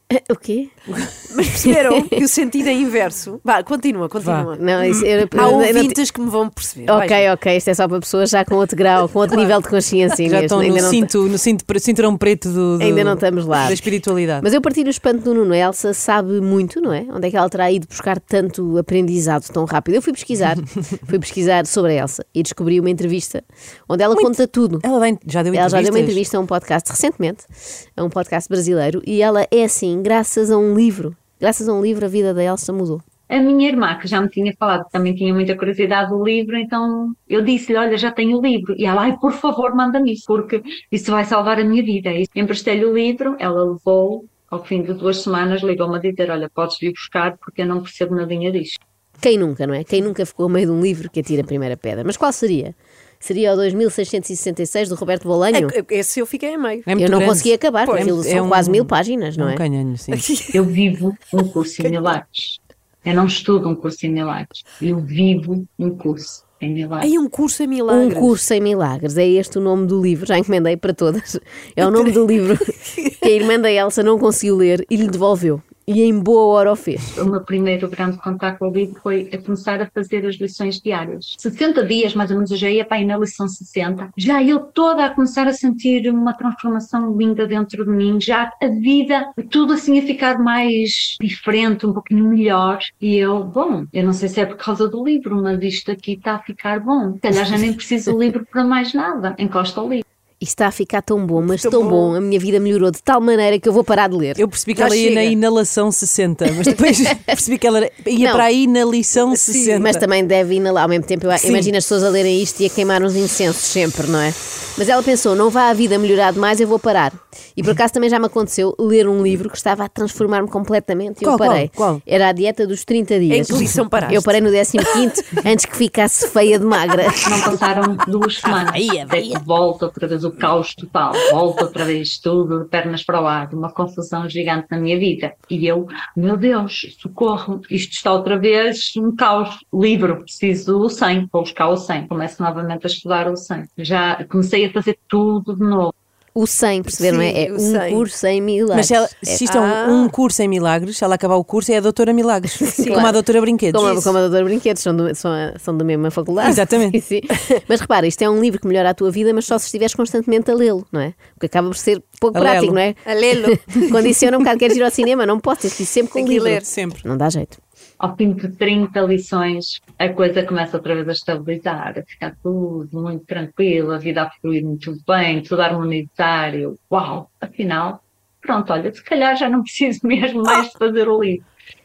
O quê? Mas perceberam que o sentido é inverso. Vá, continua, continua. Não, isso era Há um eu não- ouvintes que me vão perceber. Vai, Ok, ok, isto é só para pessoas já com outro grau, com outro nível de consciência. Já Inês. estão ainda no não cinto, no cinto, pre- cinturão preto do, do- Ainda não estamos lá. Da espiritualidade. Mas eu partilho o espanto do Nuno. A Elsa sabe muito, não é? Onde é que ela terá ido buscar tanto aprendizado tão rápido? Eu fui pesquisar, fui pesquisar sobre a Elsa e descobri uma entrevista onde ela conta tudo. Ela vem- já deu Ela já deu uma entrevistas? entrevista a um podcast recentemente, a um podcast brasileiro, e ela é assim, graças a um livro. Graças a um livro, a vida da Elsa mudou. A minha irmã, que já me tinha falado, também tinha muita curiosidade do livro, então eu disse-lhe, olha, já tenho o livro. E ela, ai, por favor, manda-me isso, porque isso vai salvar a minha vida. E emprestei-lhe o livro, ela levou, ao fim de duas semanas, ligou-me a dizer, olha, podes vir buscar, porque eu não percebo nadinha disto. Quem nunca, não é? Quem nunca ficou a meio de um livro que atira a primeira pedra? Mas qual seria? Seria o 2666 do Roberto Bolanho? É, Esse eu fiquei a meio. É muito Eu não grande. consegui acabar, Pois, porque aquilo é são um- quase mil páginas, não um é? canhão, sim. Eu vivo um curso em milagres. Eu não estudo um curso em milagres. Eu vivo um curso em milagres. Aí um curso é Um milagre. curso em milagres, é este o nome do livro, já encomendei para todas. É o nome do livro que a irmã da Elsa não conseguiu ler e lhe devolveu. E em boa hora o fez. O meu primeiro grande contato com o livro foi a começar a fazer as lições diárias. 60 dias, mais ou menos, eu já ia para aí na lição 60. Já eu toda a começar a sentir uma transformação linda dentro de mim, já a vida, tudo assim a ficar mais diferente, um pouquinho melhor. E eu, bom, eu não sei se é por causa do livro, mas isto aqui está a ficar bom. Se calhar já nem preciso do livro para mais nada. Encosta o livro. E está a ficar tão bom, mas tão bom. bom, a minha vida melhorou de tal maneira que eu vou parar de ler. Eu percebi que Já ela ia na chega. inalação 60, mas depois percebi que ela era- ia Não. para a inalição 60. Mas também deve inalar ao mesmo tempo. Eu Sim. imagino as pessoas a lerem isto e a queimar uns incensos sempre, não é? Mas ela pensou: não vá a vida melhorar demais, eu vou parar. E por acaso também já me aconteceu ler um livro que estava a transformar-me completamente e Qual, eu parei. qual, qual? Era a dieta dos 30 dias. Em que lição paraste? Eu parei no 15 antes que ficasse feia de magra. Não passaram duas semanas. Até que Volta outra vez o caos total. Volta outra vez tudo, de pernas para o ar. Uma confusão gigante na minha vida. E eu, meu Deus, socorro. Isto está outra vez um caos. Livro, preciso o 100. Vou buscar o 100. Começo novamente a estudar o 100. Já comecei a fazer tudo de novo. O 100, perceberam? Sim, é o um 100. curso em milagres. Mas se, ela, É se isto é Ah. um, um curso em milagres, se ela acabar o curso, é a doutora Milagres. Como a doutora Brinquedos. Como, a- como a Doutora Brinquedos, são, do, são, a- são da mesma faculdade. Exatamente. Sim, sim. Mas repara, isto é um livro que melhora a tua vida, mas só se estiveres constantemente a lê-lo, não é? Porque acaba por ser pouco A lê-lo. prático, não é? A lê-lo. Condiciona um bocado, queres ir ao cinema, não posso, tens que ir sempre com Tem o que livro. ler sempre. Não dá jeito. Ao fim de 30 lições, a coisa começa outra vez a estabilizar, a ficar tudo muito tranquilo, a vida a fluir muito bem, tudo harmonizário. Uau! Afinal, pronto, olha, se calhar já não preciso mesmo mais de fazer o livro. Ah!